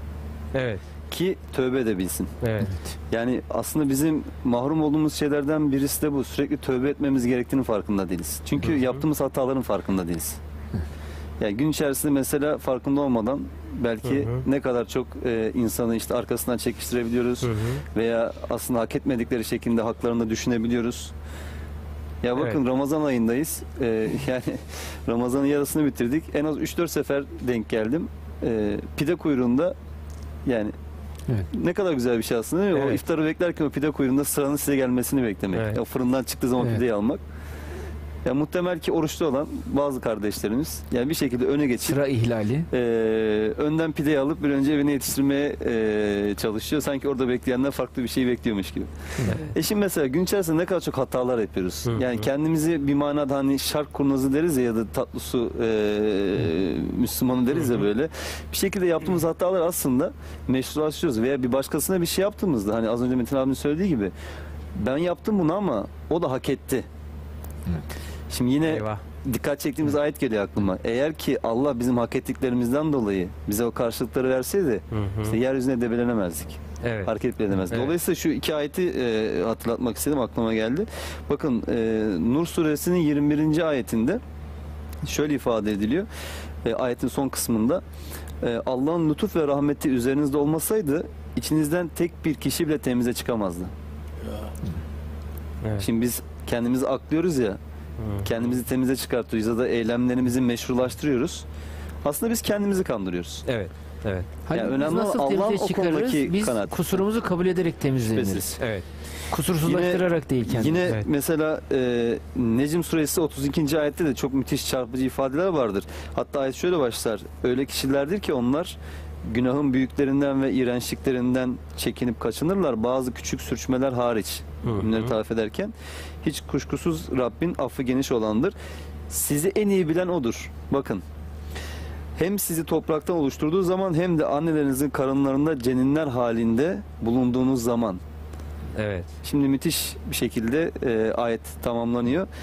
Evet. Ki tövbe edebilsin. Evet. Yani aslında bizim mahrum olduğumuz şeylerden birisi de bu. Sürekli tövbe etmemiz gerektiğinin farkında değiliz. Çünkü Hı hı. yaptığımız hataların farkında değiliz. Yani gün içerisinde mesela farkında olmadan belki Hı hı. ne kadar çok e, insanı işte arkasından çekiştirebiliyoruz Hı hı. veya aslında hak etmedikleri şekilde haklarını düşünebiliyoruz. Ya bakın Evet. Ramazan ayındayız. Ee, yani Ramazan'ın yarısını bitirdik. En az 3-4 sefer denk geldim. Ee, pide kuyruğunda yani Evet. ne kadar güzel bir şey aslında değil mi? O Evet. iftarı beklerken o pide kuyruğunda sıranın size gelmesini beklemek. Evet. O fırından çıktığı zaman Evet. pideyi almak. Ya muhtemel ki oruçlu olan bazı kardeşlerimiz yani bir şekilde öne geçip Sıra ihlali. e, önden pideyi alıp bir önce evine yetiştirmeye e, çalışıyor. Sanki orada bekleyenler farklı bir şey bekliyormuş gibi. E şimdi mesela gün içerisinde ne kadar çok hatalar yapıyoruz. Hı hı. Yani kendimizi bir manada hani şark kurnazı deriz ya ya da tatlı su e, Müslümanı deriz ya böyle. Bir şekilde yaptığımız hatalar aslında meşrulaştırıyoruz veya bir başkasına bir şey yaptığımızda hani az önce Metin abinin söylediği gibi ben yaptım bunu ama o da hak etti. Şimdi yine Eyvah. dikkat çektiğimiz ayet geliyor aklıma. Eğer ki Allah bizim hak ettiklerimizden dolayı bize o karşılıkları verseydi Hı hı. işte yeryüzüne debelenemezdik. Evet. Hareket bile edemezdik. Evet. Dolayısıyla şu iki ayeti e, hatırlatmak istedim aklıma geldi. Bakın e, Nur suresinin 21. ayetinde şöyle ifade ediliyor. E, ayetin son kısmında e, Allah'ın lütuf ve rahmeti üzerinizde olmasaydı içinizden tek bir kişi bile temize çıkamazdı. Evet. Şimdi biz kendimizi aklıyoruz ya. Kendimizi temize çıkartıyoruz ya da eylemlerimizi meşrulaştırıyoruz. Aslında biz kendimizi kandırıyoruz. Evet. Evet. Hani Yani önemli olan nasıl Allah'ın o konudaki Biz kanaati. kusurumuzu kabul ederek temizleniriz. Şüphesiz. Evet. Kusursuzlaştırarak değil kendimizi. Yine Evet. mesela e, Necm suresi 32. ayette de çok müthiş çarpıcı ifadeler vardır. Hatta ayet şöyle başlar. Öyle kişilerdir ki onlar günahın büyüklerinden ve iğrençliklerinden çekinip kaçınırlar. Bazı küçük sürçmeler hariç. Bunları tarif ederken hiç kuşkusuz Rabbin affı geniş olandır. Sizi en iyi bilen odur. Bakın. Hem sizi topraktan oluşturduğu zaman hem de annelerinizin karınlarında ceninler halinde bulunduğunuz zaman Evet. Şimdi müthiş bir şekilde e, ayet tamamlanıyor.